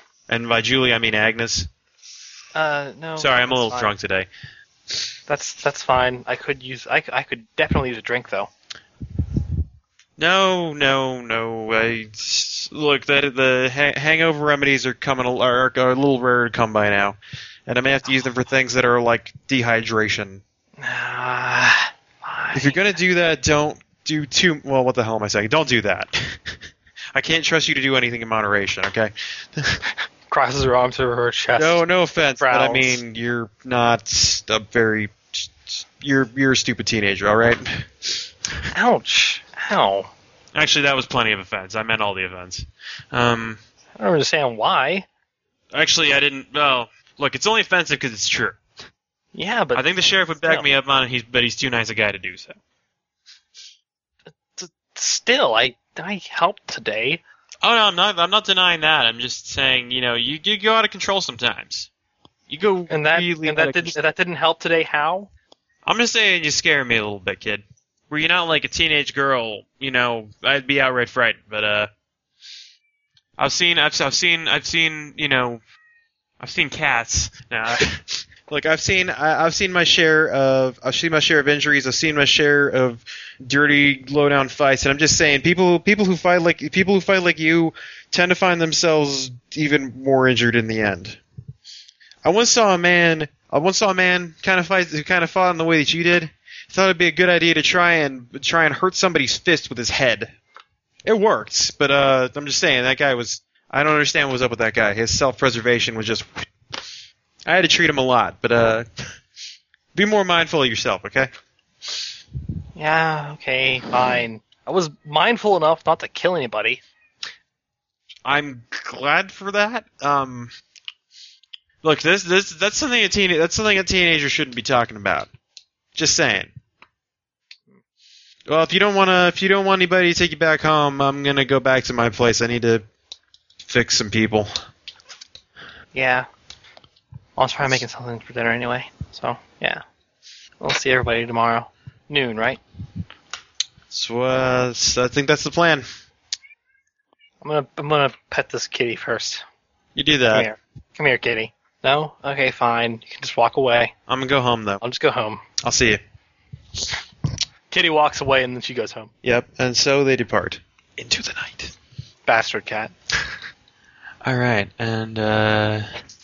And by Julie, I mean Agnes. uh, no. Sorry, I'm a that's little fine. drunk today. That's that's fine. I could use. I, c- I could definitely use a drink though. No, no, no. I look that the ha- hangover remedies are coming a, are, are a little rare to come by now, and I may have to use them for things that are like dehydration. Ah, If you're gonna do that, don't do too. Well, what the hell am I saying? Don't do that. I can't trust you to do anything in moderation. Okay. crosses her arms over her chest. No, no offense, but I Frowns. mean you're not a very you're you're a stupid teenager, all right? Ouch. Ow. Actually, that was plenty of offense. I meant all the offense. Um, I don't understand why. actually, I didn't. Well, look, it's only offensive because it's true. Yeah, but I think the sheriff would back No. me up on it. He's but he's too nice a guy to do so. still, I I helped today. Oh no, I'm not. I'm not denying that. I'm just saying, you know, you you go out of control sometimes. You go And that really and out that of didn't that didn't help today. How? I'm just saying you scare me a little bit, kid. Were you not like a teenage girl, you know, I'd be outright frightened. But uh, I've seen, I've, I've seen, I've seen, you know, I've seen cats. Now, look, I've seen, I, I've seen my share of, I've seen my share of injuries. I've seen my share of dirty, low down fights. And I'm just saying, people, people who fight like, people who fight like you, tend to find themselves even more injured in the end. I once saw a man. I once saw a man kind of fight who kind of fought in the way that you did. Thought it'd be a good idea to try and try and hurt somebody's fist with his head. It worked, but uh, I'm just saying that guy was. I don't understand what was up with that guy. His self-preservation was just. I had to treat him a lot, but uh, be more mindful of yourself, okay? Yeah. Okay. Fine. I was mindful enough not to kill anybody. I'm glad for that. Um, look, this this that's something a teen that's something a teenager shouldn't be talking about. Just saying. Well, if you don't want to, if you don't want anybody to take you back home, I'm gonna go back to my place. I need to fix some people. Yeah. I'll try making something for dinner anyway. So yeah. We'll see everybody tomorrow noon, right? So uh, so I think that's the plan. I'm gonna I'm gonna pet this kitty first. You do Come that. here. Come here, kitty. No? Okay, fine. You can just walk away. I'm gonna go home though. I'll just go home. I'll see you. Kitty walks away and then she goes home. Yep. And so they depart into the night. Bastard cat. All right, and uh,